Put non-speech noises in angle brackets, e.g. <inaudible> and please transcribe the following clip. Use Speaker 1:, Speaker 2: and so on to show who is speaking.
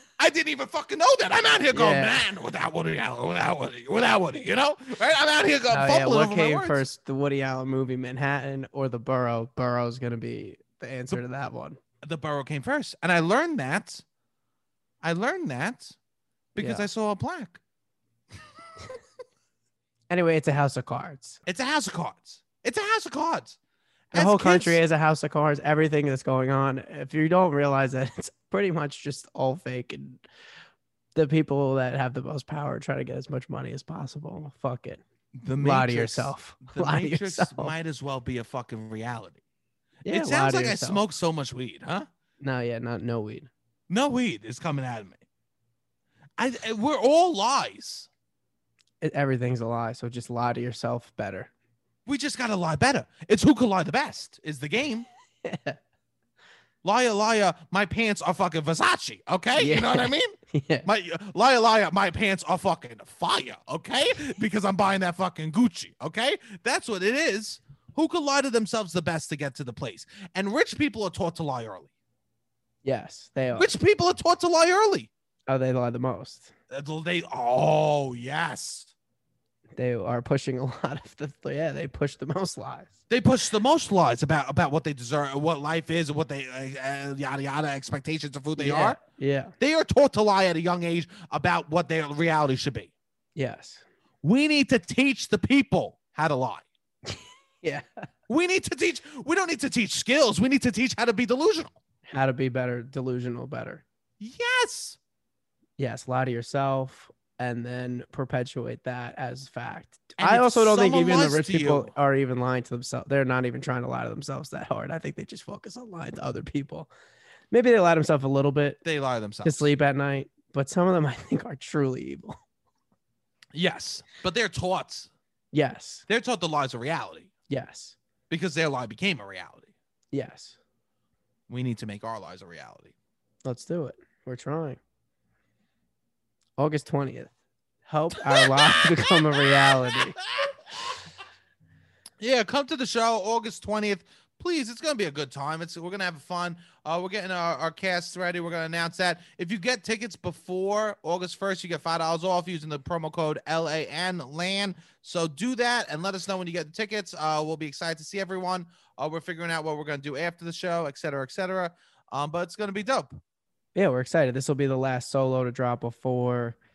Speaker 1: I didn't even fucking know that. I'm out here going,
Speaker 2: Yeah.
Speaker 1: man, without Woody Allen, without Woody, without Woody, you know? Right? I'm out here
Speaker 2: Oh,
Speaker 1: going,
Speaker 2: yeah.
Speaker 1: fumbling
Speaker 2: What
Speaker 1: over
Speaker 2: came
Speaker 1: my words.
Speaker 2: first, the Woody Allen movie Manhattan or the Burrow? Burrow's going to be the answer to that one.
Speaker 1: The borough came first. And I learned that. I learned that because
Speaker 2: Yeah.
Speaker 1: I saw a plaque.
Speaker 2: Anyway, it's a house of cards.
Speaker 1: It's a house of cards. It's a house of cards.
Speaker 2: The
Speaker 1: As
Speaker 2: whole
Speaker 1: kids-
Speaker 2: country is a house of cards. Everything that's going on, if you don't realize that, <laughs> it's pretty much just all fake and the people that have the most power try to get as much money as possible. Fuck it.
Speaker 1: the
Speaker 2: lie to
Speaker 1: Matrix-
Speaker 2: yourself.
Speaker 1: The
Speaker 2: <laughs> lie to
Speaker 1: Matrix
Speaker 2: yourself.
Speaker 1: might as well be a fucking reality.
Speaker 2: yeah,
Speaker 1: it
Speaker 2: lie
Speaker 1: sounds
Speaker 2: to
Speaker 1: like I
Speaker 2: yourself.
Speaker 1: smoke so much weed, huh?
Speaker 2: No, yeah, not no weed.
Speaker 1: No weed is coming out of me. I, I- we're all lies.
Speaker 2: It- E, everything's a lie. So just lie to yourself better. <laughs>
Speaker 1: We just gotta lie better. It's who can lie the best is the
Speaker 2: <laughs>
Speaker 1: game.
Speaker 2: yeah.
Speaker 1: Liar, liar, my pants are fucking Versace. Okay, you know what I mean.
Speaker 2: Yeah.
Speaker 1: My liar, liar, my pants are fucking fire. Okay, because I'm buying that fucking Gucci. Okay, that's what it is. Who could lie to themselves the best to get to the place? And rich people are taught to lie early.
Speaker 2: Yes, they are.
Speaker 1: Rich people are taught to lie early.
Speaker 2: Oh, they lie the most.
Speaker 1: Uh, They oh yes,
Speaker 2: They are pushing a <laughs> lot of the. Yeah, they push the most lies.
Speaker 1: they push the most lies about about what they deserve, what life is, and what they uh, uh, yada yada expectations of who they
Speaker 2: Yeah,
Speaker 1: are.
Speaker 2: Yeah.
Speaker 1: They are taught to lie at a young age about what their reality should be.
Speaker 2: Yes.
Speaker 1: We need to teach the people how to lie.
Speaker 2: Yeah.
Speaker 1: We need to teach, we don't need to teach skills. We need to teach how to be delusional.
Speaker 2: How to be better, delusional better.
Speaker 1: Yes.
Speaker 2: Yes, lie to yourself and then perpetuate that as fact.
Speaker 1: And
Speaker 2: I
Speaker 1: if
Speaker 2: also don't think
Speaker 1: someone
Speaker 2: even the
Speaker 1: lies
Speaker 2: rich
Speaker 1: to
Speaker 2: people
Speaker 1: you-
Speaker 2: are even lying to themselves. They're not even trying to lie to themselves that hard. I think they just focus on lying to other people. Maybe they lie to themselves a little bit
Speaker 1: They lie to
Speaker 2: to
Speaker 1: themselves.
Speaker 2: sleep at night, but some of them <laughs> I think are truly evil.
Speaker 1: Yes. But they're taught,
Speaker 2: Yes.
Speaker 1: they're taught the lies of reality
Speaker 2: Yes.
Speaker 1: because their lie became a reality.
Speaker 2: Yes.
Speaker 1: We need to make our lies a reality.
Speaker 2: Let's do it. We're trying. August 20th. Help
Speaker 1: <laughs>
Speaker 2: our lives <laughs> become a reality.
Speaker 1: Yeah, come to the show August 20th. Please, it's gonna be a good time. It's we're gonna have fun. Uh, we're getting our, our casts ready. We're gonna announce that. If you get tickets before August 1st, you get five dollars off using the promo code LAN LAN. So do that and let us know when you get the tickets. Uh, we'll be excited to see everyone. Uh, we're figuring out what we're gonna do after the show, et cetera, et cetera. Um, but it's gonna be dope.
Speaker 2: Yeah, we're excited. This will be the last solo to drop before